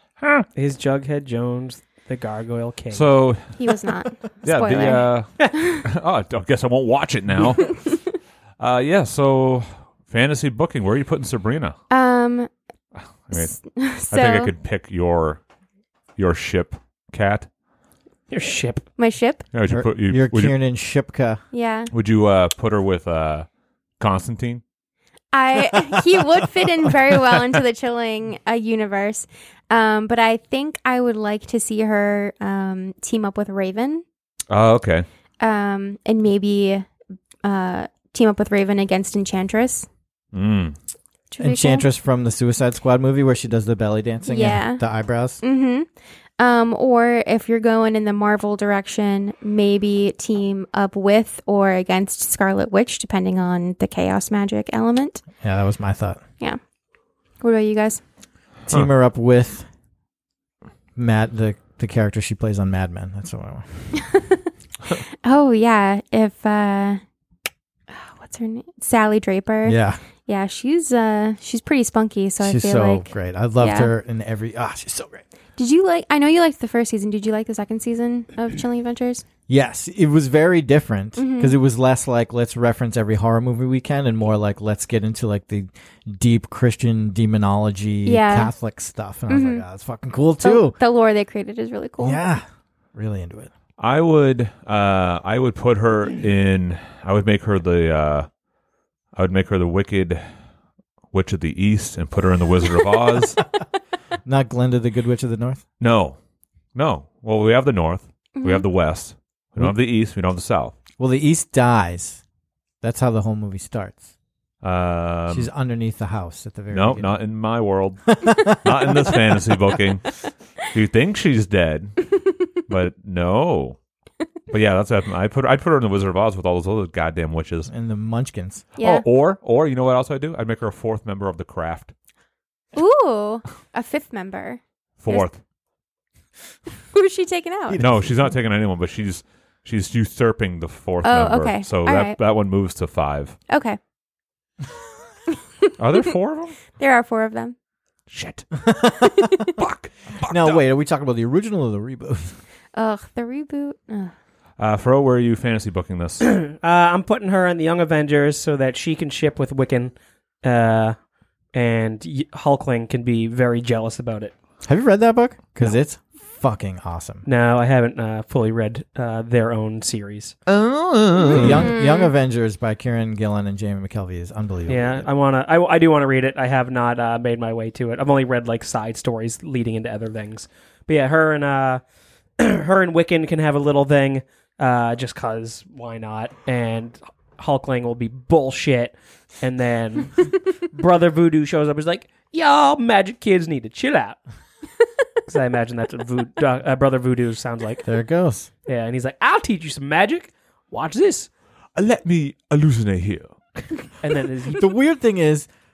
Is Jughead Jones the Gargoyle King? So He was not. yeah, Spoiler. the uh, oh, I don't- guess I won't watch it now. uh, yeah, so fantasy booking. Where are you putting Sabrina? um, I mean, so I think I could pick your your ship cat. your ship. my ship. Yeah, would you Her- put you, You're would, you, Kiernan Shipka. Yeah, would you uh, put her with uh, Constantine? I he would fit in very well into the chilling uh, universe. Um, but I think I would like to see her um, team up with Raven. Oh, okay. um, and maybe uh, team up with Raven against Enchantress. Mm. which would be cool. Enchantress from the Suicide Squad movie where she does the belly dancing Yeah. and the eyebrows. Mhm. Um, or if you're going in the Marvel direction, maybe team up with or against Scarlet Witch, depending on the chaos magic element. Yeah, that was my thought. What about you guys? Team her up with Matt, the, the character she plays on Mad Men. That's what I want. Oh yeah, if uh, oh, what's her name? Sally Draper. Yeah, Yeah, she's uh, she's pretty spunky. So she's I feel so like. great. I loved Yeah. her in every. Ah, she's so great. Did you like? I know you liked the first season. Did you like the second season of Chilling Adventures? Yes, it was very different because Mhm. it was less like let's reference every horror movie we can and more like let's get into like the deep Christian demonology, Yeah. Catholic stuff. And I was Mhm. like, oh, that's fucking cool The- too. The, lore they created is really cool. Yeah, really into it. I would uh, I would put her in. I would make her the uh, I would make her the Wicked Witch of the East and put her in the Wizard of Oz. Not Glinda, the Good Witch of the North. No, no. Well, we have the North. We Mm-hmm. have the West. We don't We- have the East. We don't have the South. Well, the East dies. That's how the whole movie starts. Um, She's underneath the house at the very no, beginning. not in my world. not in this fantasy booking. You think she's dead, but no. But yeah, that's what happened. I put her, I'd put her in the Wizard of Oz with all those other goddamn witches. And the Munchkins. Yeah. Oh, or or you know what else I do? I'd make her a fourth member of the craft. Oh. Ooh, a fifth member. Fourth. Who's she taking out? No, she's not taking anyone, but she's she's usurping the fourth Oh, member. okay. So All that right. that one moves to five. Okay, Are there four of them? there are four of them. Shit. No, wait, are we talking about the original or the reboot? Ugh, the reboot. Ugh. Uh, Fro, where are you fantasy booking this? Uh, I'm putting her in the Young Avengers so that she can ship with Wiccan, uh, and y- Hulkling can be very jealous about it. Have you read that book? Because it's fucking awesome. No, I haven't uh, fully read uh, their own series. Oh. The Young Young Avengers by Kieran Gillen and Jamie McKelvey is unbelievable. Yeah, I wanna. I, I do want to read it. I have not uh, made my way to it. I've only read like side stories leading into other things. But yeah, her and uh, her and Wiccan can have a little thing, uh, just cause why not? And Hulkling will be bullshit, and then Brother Voodoo shows up. He's like, "Y'all magic kids need to chill out." Because I imagine that's what Vood- uh, uh, Brother Voodoo sounds like. There it goes. Yeah, and he's like, "I'll teach you some magic. Watch this." Let me hallucinate here. And then he The weird thing is,